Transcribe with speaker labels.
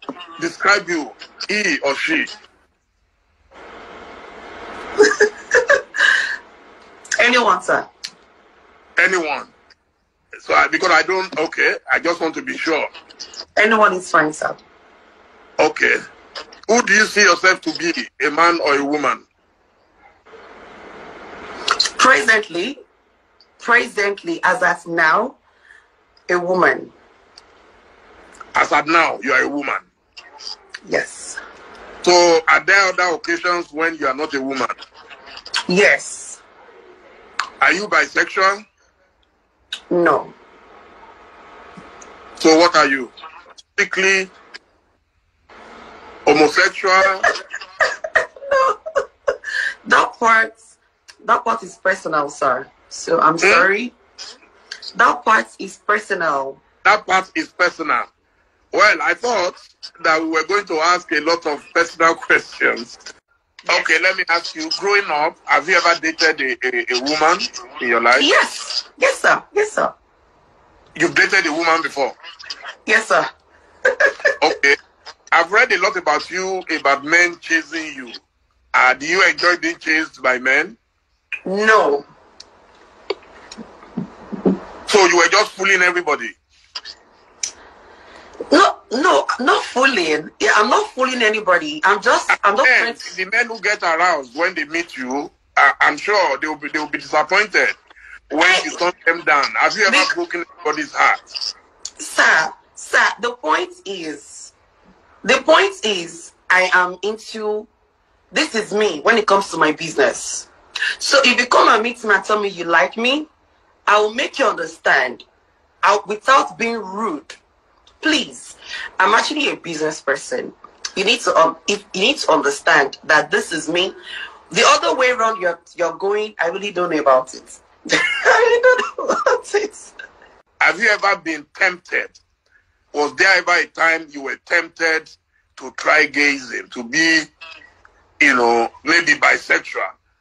Speaker 1: describe you, he or she?
Speaker 2: Anyone, sir.
Speaker 1: Anyone. So I, because I don't, okay, I just want to be sure.
Speaker 2: Anyone is fine, sir.
Speaker 1: Okay. Who do you see yourself to be, a man or a woman?
Speaker 2: Presently, presently, as at now, a woman.
Speaker 1: As at now, you are a woman.
Speaker 2: Yes.
Speaker 1: So are there other occasions when you are not a woman?
Speaker 2: Yes.
Speaker 1: Are you bisexual?
Speaker 2: No.
Speaker 1: So what are you? Strictly homosexual?
Speaker 2: no. That part, that part is personal, sir. So I'm
Speaker 1: Hmm?
Speaker 2: sorry. That part is personal.
Speaker 1: That part is personal. Well, I thought that we were going to ask a lot of personal questions. Okay, let me ask you, growing up, have you ever dated a, a, a woman in your life?
Speaker 2: Yes. Yes, sir. Yes, sir.
Speaker 1: You've dated a woman before?
Speaker 2: Yes, sir.
Speaker 1: Okay. I've read a lot about you, about men chasing you. Uh, do you enjoy being chased by men?
Speaker 2: No.
Speaker 1: So you were just fooling everybody.
Speaker 2: No, no, not fooling. Yeah, I'm not fooling anybody. I'm just, I'm just
Speaker 1: Men,
Speaker 2: to.
Speaker 1: the men who get aroused when they meet you, uh, I'm sure they will be they will be disappointed when you turn them down. Have you ever
Speaker 2: Be-
Speaker 1: broken anybody's heart?
Speaker 2: Sir, sir, the point is, the point is, I am into, this is me when it comes to my business. So if you come and meet me and tell me you like me, I will make you understand I, without being rude. Please, I'm actually a business person. You need to um, if you need to understand that this is me. The other way around you're you're going, I really don't know about it. I really don't know about it.
Speaker 1: Have you ever been tempted? Was there ever a time you were tempted to try gazing, to be, you know, maybe bisexual?